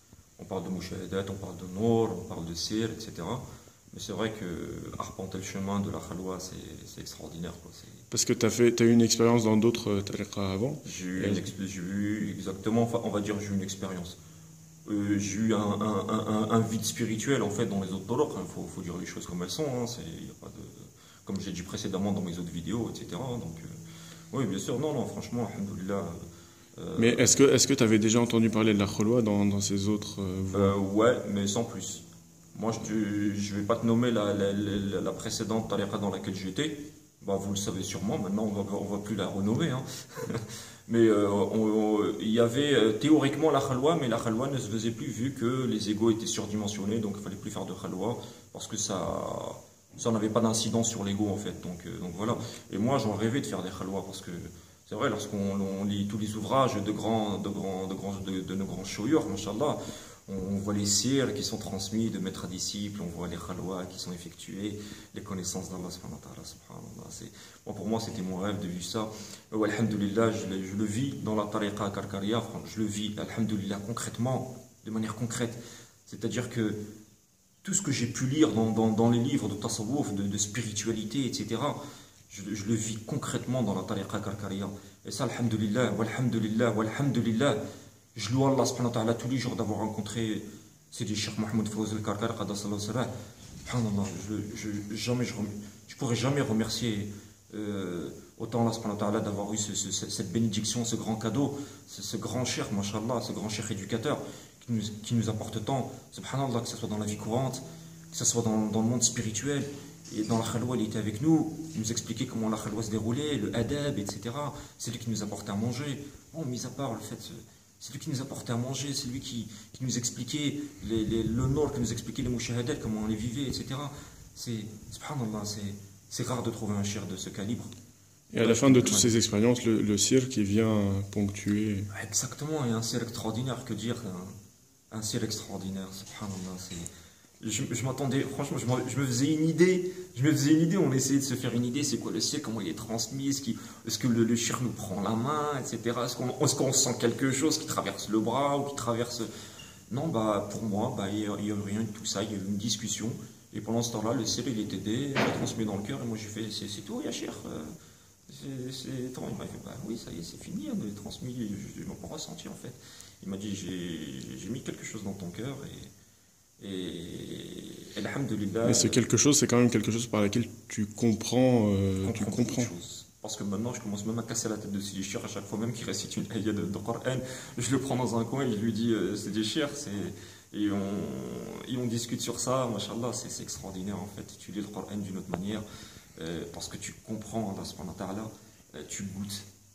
on parle de mushahadat, on parle de nour, on parle de sir, etc. Mais c'est vrai que arpenter le chemin de la khalwa, c'est c'est extraordinaire. quoi. Parce que tu as, eu une expérience dans d'autres euh, tariqas avant J'ai eu, une exp- j'ai eu exactement, enfin, on va dire, j'ai eu une expérience. Euh, j'ai eu un, un- un- un- un vide spirituel en fait dans les autres toloq. Il faut, faut dire les choses comme elles sont. hein. C'est- y a pas de, comme j'ai dit précédemment dans mes autres vidéos, etc. Donc, euh, oui, bien sûr, non, non, franchement, alhamdoulilah. euh, Mais est-ce que tu avais déjà entendu parler de la Kholwa dans, dans ces autres voies? Ouais, mais sans plus. Moi, je ne vais pas te nommer la, la, la- la précédente tariqa dans laquelle j'étais. Bah, vous le savez sûrement, maintenant on on va plus la renommer. hein. mais euh, il y avait euh, théoriquement la khalwa, mais la khalwa ne se faisait plus vu que les égos étaient surdimensionnés, donc il fallait plus faire de khalwa parce que ça n'avait pas d'incidence sur l'ego en fait. Euh, donc voilà. Et moi, j'en rêvais de faire des khalwa parce que c'est vrai, lorsqu'on on lit tous les ouvrages de grands, de grands, de grands, de, nos grands shoyurs, on voit les sirs qui sont transmis de maître à disciple, on voit les khalwa qui sont effectués, les connaissances d'Allah subhanahu wa pour moi, c'était mon rêve de vivre ça. Euh, alhamdulillah, je, le- je le vis dans la tariqa karkaria, je le vis, alhamdulillah, concrètement, de manière concrète. C'est-à-dire que tout ce que j'ai pu lire dans, les livres de tasawwuf, de, spiritualité, etc., je, le vis concrètement dans la tariqa karkaria. Et ça, alhamdulillah, walhamdulillah, walhamdulillah, je loue Allah subhanahu wa tous les jours d'avoir rencontré Sidi Cheikh Mohamed Fawz al-Karkar. Subhanallah, je, je, jamais, je, je pourrais jamais remercier euh, autant Allah subhanahu wa d'avoir eu ce- ce- ce- cette bénédiction, ce grand cadeau, ce, grand cher, mashallah, ce grand cher éducateur qui nous, qui nous apporte tant, subhanallah, que ce soit dans la vie courante, que ce soit dans, dans le monde spirituel. Et dans la khalwa, il était avec nous, il nous expliquait comment la khalwa se déroulait, le adab, etc. C'est lui qui nous apportait à manger. Bon, mis à part le fait, euh, c'est lui qui nous apportait à manger, c'est lui qui, qui nous expliquait le nord, qui nous expliquait les mushahadat, comment on les vivait, etc. C'est, subhanallah, c'est, c'est rare de trouver un cher de ce calibre. Et à la fin de toutes ces expériences, le, le cir qui vient ponctuer. Exactement, et un ciel extraordinaire, que dire Un, un ciel extraordinaire, subhanallah. c'est- Je, je m'attendais, franchement, je, me faisais une idée, je me faisais une idée, on essayait de se faire une idée, c'est quoi le ciel, comment il est transmis, est-ce, que le, le nous prend la main, etc. Est-ce qu'on, sent quelque chose qui traverse le bras ou qui traverse... Non, bah, pour moi, bah, il n'y a, il y a rien de tout ça, il y a eu une discussion, et pendant ce temps-là, le ciel, il est aidé, il a transmis dans le cœur, et moi j'ai fait, c'est, c'est tout, Yachir. Euh, c'est, c'est tant. Il m'a fait, bah oui, ça y est, c'est fini, on a transmis, je ne m'en pas ressenti en fait. Il m'a dit, j'ai mis quelque chose dans ton cœur et, et, alhamdulillah. Mais ce quelque chose, c'est quand même quelque chose par lequel tu comprends. euh, tu comprends. Parce que maintenant, je commence même à casser la tête de Sidi Chir à chaque fois même qu'il récite une ayah de, de Coran. Je le prends dans un coin et je lui dis, euh, Sidi Chir, c'est. Et on, et on discute sur ça, machallah, c'est, c'est extraordinaire en fait. Tu lis le Coran d'une autre manière, euh, parce que tu comprends Allah subhanahu wa tu goûtes,